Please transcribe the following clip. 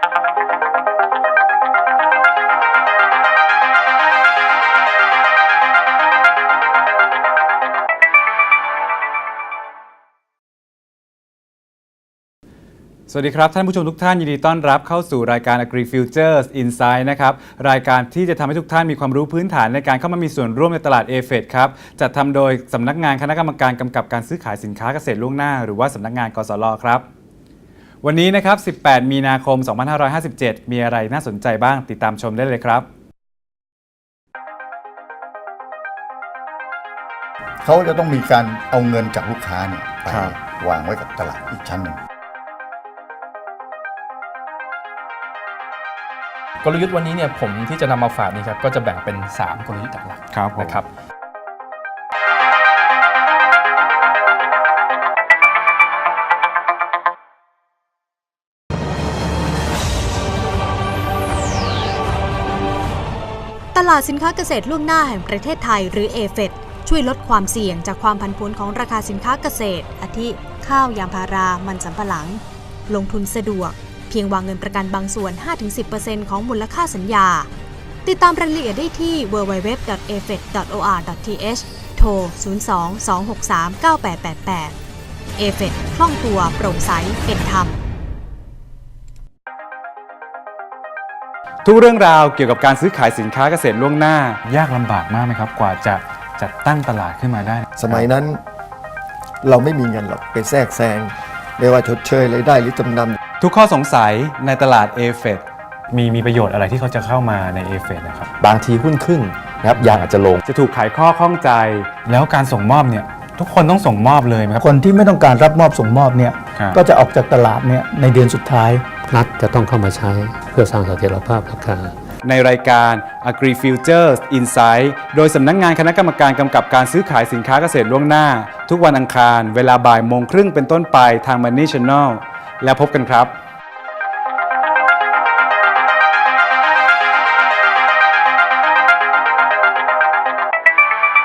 สวัสดีครับ ท่านผู้ชมทุกท่านยินดีต้อนรับเข้าสู่รายการ Agri Futures Insight นะครับ รายการที่จะทำให้ทุกท่านมีความรู้พื้นฐานในการเข้ามามีส่วนร่วมในตลาด a f e d ครับ จัดทำโดยสำนักงานคณะกรรมการกำกับการซื้อขายสินค้าเกษตรล่วงหน้า หรือว่าสำนักงานกสลครับ วันนี้นะครับ 18 มีนาคม 2557 มีอะไรน่าสนใจบ้างติดตามชมได้เลยครับเขาจะต้องมีการเอาเงินจากลูกค้าเนี่ยไปครับวางไว้กับตลาดอีกชั้นหนึ่ง กลยุทธ์วันนี้เนี่ยผมที่จะนำมาฝากนี่ครับก็จะแบ่งเป็น 3 กลยุทธ์หลักครับผม ๆนะครับ ตลาดสินค้าเกษตรล่วงหน้าแห่งประเทศไทยหรือเอเฟช่วยลดความเสี่ยงจากความผันผวนของราคาสินค้าเกษตร อาทิข้าวยางพารา มันสำปะหลัง ลงทุนสะดวก เพียงวางเงินประกันบางส่วน 5-10%ของมูลค่าสัญญา ติดตามรายละเอียดได้ที่ www.afed.or.th โทร 02-263-9888 เอเฟคล่องตัวโปร่งใสเป็นธรรม ทุกเรื่องราวเกี่ยวกับการซื้อขายสินค้าเกษตรล่วงหน้า ยากลำบากมากไหมครับ กว่าจะจัดตั้งตลาดขึ้นมาได้ สมัยนั้นเราไม่มีเงินหรอกไปแทรกแซงไม่ว่าชดเชยรายได้หรือจำนำ ทุกข้อสงสัยในตลาด a f e d มีมีประโยชน์อะไรที่เขาจะเข้ามาใน a f e d นะครับ บางทีหุ้นขึ้นนะครับยางอาจจะลง จะถูกขายข้อข้องใจ แล้วการส่งมอบเนี่ยทุกคนต้องส่งมอบเลยไหมครับ คนที่ไม่ต้องการรับมอบส่งมอบเนี่ยครับ ก็จะออกจากตลาดเนี่ยในเดือนสุดท้าย รัฐจะต้องเข้ามาใช้เพื่อสร้างเสถียรภาพราคา ในรายการ Agri Futures Insight โดยสำนักงานคณะกรรมการกำกับการซื้อขายสินค้าเกษตรล่วงหน้า ทุกวันอังคาร เวลาบ่ายโมงครึ่งเป็นต้นไปทาง Money Channel แล้วพบกันครับ